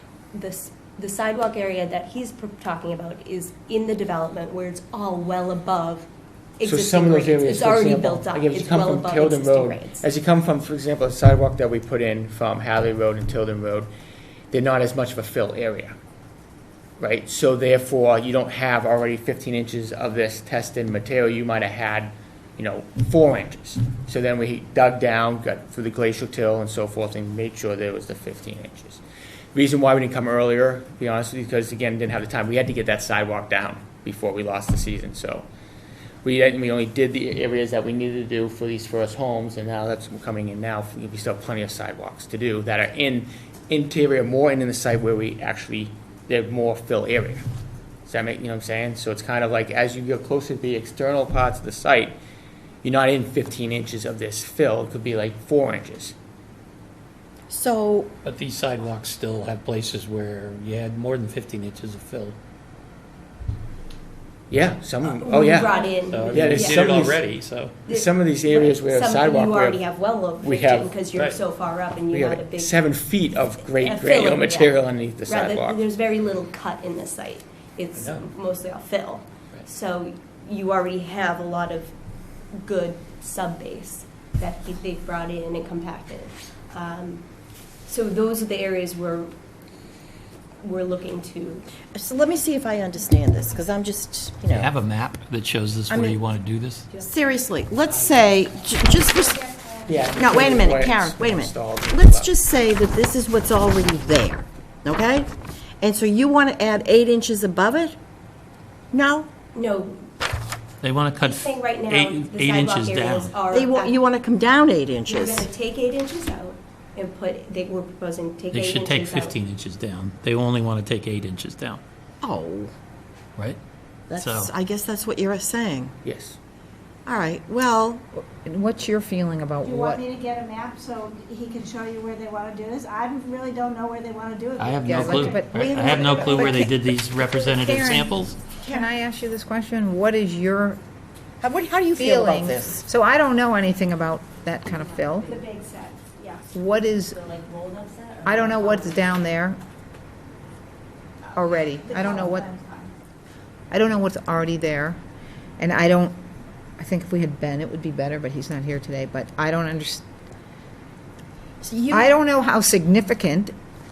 The, s- the sidewalk area that he's pr- talking about is in the development where it's all well above So some of those existing grades. areas, It's for already example, built up, like if you it's come well from above Tilden existing Road, grades. as you come from, for example, the sidewalk that we put in from Hadley Road and Tilden Road, they're not as much of a fill area, right? So therefore, you don't have already 15 inches of this tested material, you might have had, you know, four inches. So then we dug down, got through the glacial till and so forth, and made sure there was the 15 inches. Reason why we didn't come earlier, to be honest with you, because again, didn't have the time, we had to get that sidewalk down before we lost the season, so. We, didn't- we only did the areas that we needed to do for these first homes, and now that's coming in now, we still have plenty of sidewalks to do that are in interior, more in the site where we actually, they're more fill area. Does that make, you know what I'm saying? So it's kind of like, as you get closer to the external parts of the site, you're not in fifteen inches of this fill, it could be like four inches. So, But these sidewalks still have places where you had more than 15 inches of fill. Yeah, some, of them- We oh, yeah. Brought in. So I mean, Yeah, you there's did some it of these- already, so. Some of these areas Right. where Some sidewalk, You where already have well over we 15 have- because you're Right. so far up and we you had a have big. seven feet of a great filling, granular yeah. material underneath the Right, there- sidewalk. There's very little cut in this site. It's I know. mostly all fill. Right. So you already have a lot of good sub-base that he- they've brought in and compacted. Um, So those are the areas where we're looking to, so let me see if I understand this, because I'm just, you know, a map that shows this I where mean- you want to do this? seriously, let's say, j- just for, Yeah. no, wait a minute, Karen, wait a minute. Let's just say that this is what's already there, okay? And so you want to add eight inches above it? No? no, They want to he's saying right now, the sidewalk areas are. They, wa- you want to come down eight You're gonna inches? take eight inches out and put, they were proposing, take eight They inches should take out. 15 inches down. They only want to take eight inches down, Oh, right? that's, So- I guess that's what you're saying. Yes. All right, well, What's your feeling about Do you want what? me to get a map so he can show you where they want to do this? I really don't know where they want to do it. I have Yeah, no but- clue. but- I have no clue where they did these representative Karen. samples. Can I ask you this question? What is your how what- how do you feel about feeling? this? So I don't know anything about that kind of fill. The big set, yeah. What is, So like rolled up set or- I don't know what's down there already. I don't know what, I don't know what's already there. And I don't, I think if we had Ben, it would be better, but he's not here today, but I don't underst, So you- I don't know how significant